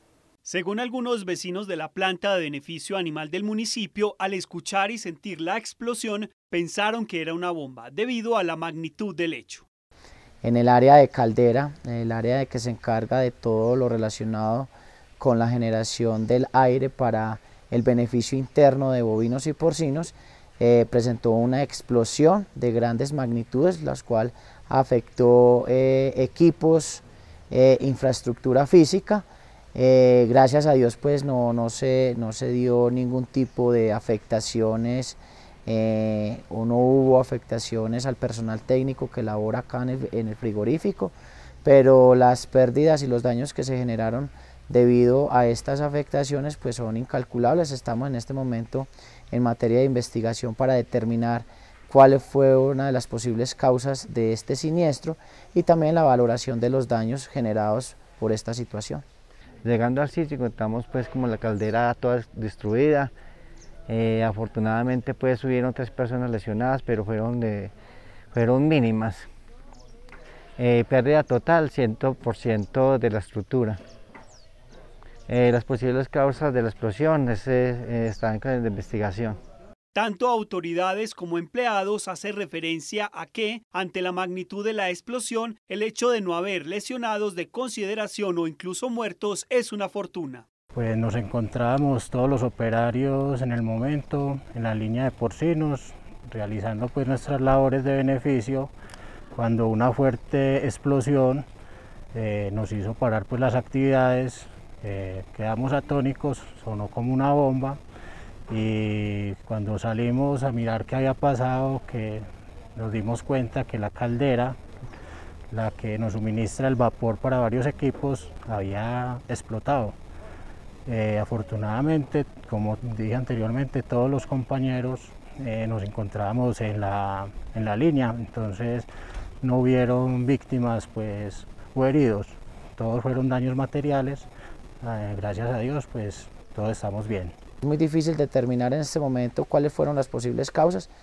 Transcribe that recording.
Según algunos vecinos de la planta de beneficio animal del municipio, al escuchar y sentir la explosión, pensaron que era una bomba, debido a la magnitud del hecho. En el área de caldera, el área de que se encarga de todo lo relacionado con la generación del aire para el beneficio interno de bovinos y porcinos, eh, presentó una explosión de grandes magnitudes, la cual afectó eh, equipos, eh, infraestructura física. gracias a Dios pues no, no, se, no se dio ningún tipo de afectaciones o no hubo afectaciones al personal técnico que labora acá en el frigorífico, pero las pérdidas y los daños que se generaron debido a estas afectaciones pues son incalculables. Estamos en este momento en materia de investigación para determinar cuál fue una de las posibles causas de este siniestro y también la valoración de los daños generados por esta situación. Llegando al sitio encontramos pues como la caldera toda destruida, eh, afortunadamente pues hubieron tres personas lesionadas pero fueron, fueron mínimas. Eh, pérdida total 100% de la estructura. Eh, las posibles causas de la explosión eh, están en investigación. Tanto autoridades como empleados hacen referencia a que, ante la magnitud de la explosión, el hecho de no haber lesionados de consideración o incluso muertos es una fortuna. Pues nos encontramos todos los operarios en el momento en la línea de porcinos, realizando pues nuestras labores de beneficio, cuando una fuerte explosión eh, nos hizo parar pues las actividades, eh, quedamos atónicos, sonó como una bomba y cuando salimos a mirar qué había pasado, que nos dimos cuenta que la caldera, la que nos suministra el vapor para varios equipos, había explotado. Eh, afortunadamente, como dije anteriormente, todos los compañeros eh, nos encontrábamos en la, en la línea, entonces no hubieron víctimas pues, o heridos, todos fueron daños materiales gracias a Dios, pues todos estamos bien. Es muy difícil determinar en este momento cuáles fueron las posibles causas,